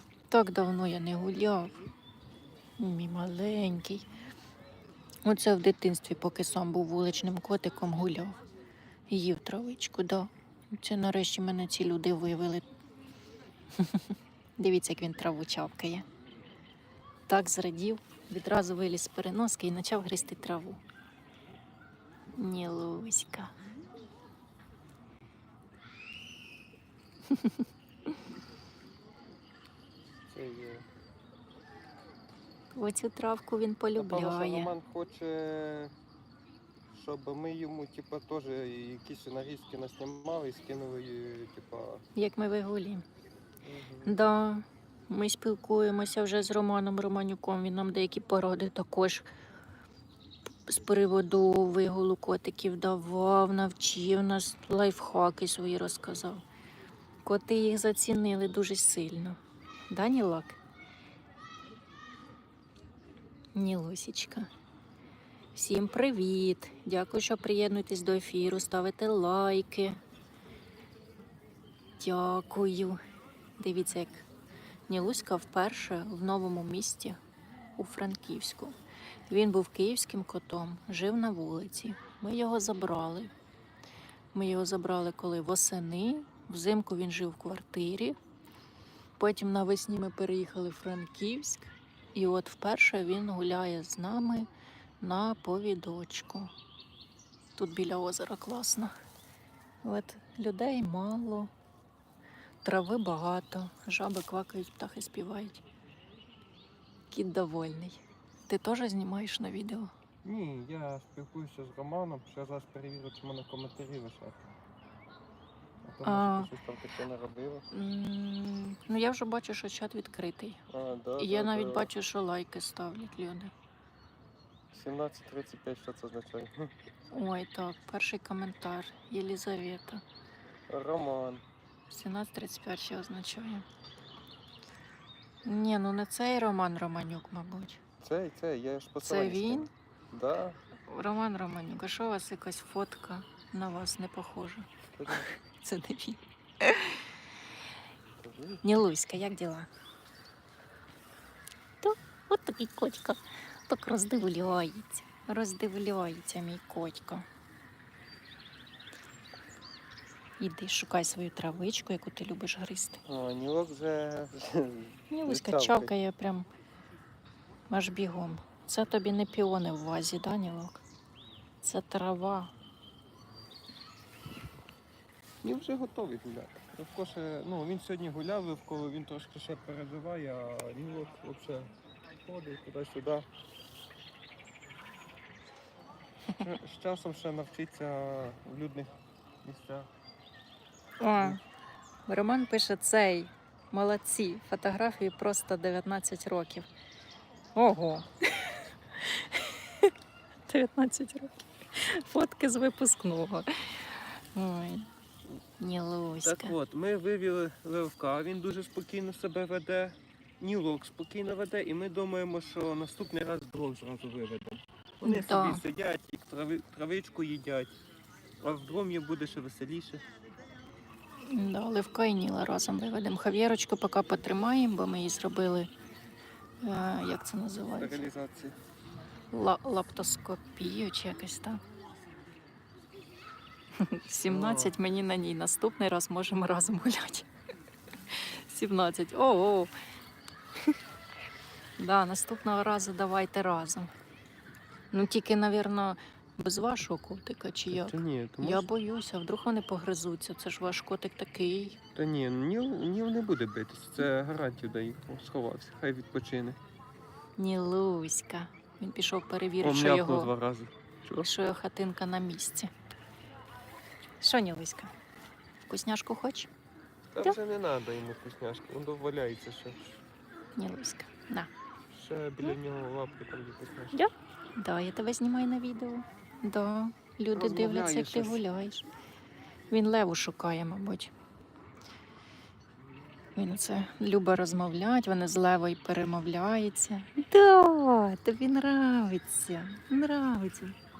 Так давно я не гуляв. Мій маленький. Оце в дитинстві, поки сам був вуличним котиком, гуляв. Їв травичку, да. Це нарешті мене ці люди вивели. Дивіться, як він траву чавкає. Так зрадів, відразу виліз з переноски і почав гризти траву. Нілуська. Це є. Оцю травку він Напевно, що полюбляє. Роман хоче, щоб ми йому типа, теж якісь нарізки наснімали і скинули, е, типа. Як ми вигулюємо. мгм. Да, ми спілкуємося вже з Романом Романюком. Він нам деякі поради також з приводу вигулу котиків давав, навчив нас, лайфхаки свої розказав. Коти їх зацінили дуже сильно. Да, Нілак? Нілосічка. Всім привіт! Дякую, що приєднуєтесь до ефіру, ставите лайки. Дякую. Дивіться, як Нілуська вперше в новому місті у Франківську. Він був київським котом, жив на вулиці. Ми його забрали. Ми його забрали коли восени. Взимку він жив в квартирі. Потім навесні ми переїхали в Франківськ. І от вперше він гуляє з нами на повідочку. Тут біля озера класно. От людей мало, трави багато, жаби квакають, птахи співають. Кіт довольний. Ти теж знімаєш на відео? Ні, я спілкуюся з Романом, ще зараз перевірю, чи мене коментарі висять. А може ти щось там таке не робила. Ну, я вже бачу, що чат відкритий. А, да, І я да, навіть да. бачу, що лайки ставлять люди. 17.35, що це означає? Ой, так, перший коментар. Єлізавета. Роман. 17.35 ще означає. Ні, ну не цей Роман Романюк, мабуть. Цей, цей, я ж Це посилання він? скину. Да. Роман Романюк, а що у вас якась фотка на вас не похожа? Це Це не він. Нілуська, як діла? То от такий котька. Так роздивляється. Роздивляється мій котько. Іди, шукай свою травичку, яку ти любиш гризти. О, Нілок вже... Нілуська Чавкає. чавкає прям аж бігом. Це тобі не піони в вазі, да, Нілок? Це трава. Він вже готовий гуляти. Левко ще, ну, він сьогодні гуляв, Левко, він трошки ще переживає, а Нілок взагалі ходить туди-сюди. З часом ще навчиться в людних місцях. О, Роман пише цей. Молодці. Фотографії просто 19 років. Ого. 19 років. Фотки з випускного. Ой, Нілуська. Так от, ми вивели Левка, він дуже спокійно себе веде. Нілок спокійно веде, і ми думаємо, що наступний раз дрон зразу виведемо. Вони Да. собі сидять, і трави, травичку їдять, а вдвом їм буде ще веселіше. Да, Левка і Ніла разом виведемо. Хав'єрочку поки потримаємо, бо ми їй зробили, е, як це називається? Стерилізація. Ла- лаптоскопію чи якось так. 17 мені на ній. Наступний раз можемо разом гуляти. 17. О-о. Да, наступного разу давайте разом. Ну тільки, напевно, без вашого котика чи як. Та ні, тому Я що- боюся, вдруг вони погризуться. Це ж ваш котик такий. Та ні, Ніл, Ніл не буде битися. Це гарантія дає. Сховався, хай відпочине. Нілуська. Він пішов перевірити, що його, два рази. Чого? що його хатинка на місці. Що, Нілуська? Вкусняшку хоч? Та вже не треба йому вкусняшки, він доваляється ще. Нілуська. На. Ще біля нього лапки там є вкусняшки. Да? Да, я тебе знімаю на відео. Да. Люди Розмовляє дивляться, як ти щось. гуляєш. Він леву шукає, мабуть. Він це любить розмовляти, вони з левою перемовляється. Да, тобі нравиться. Нравиться.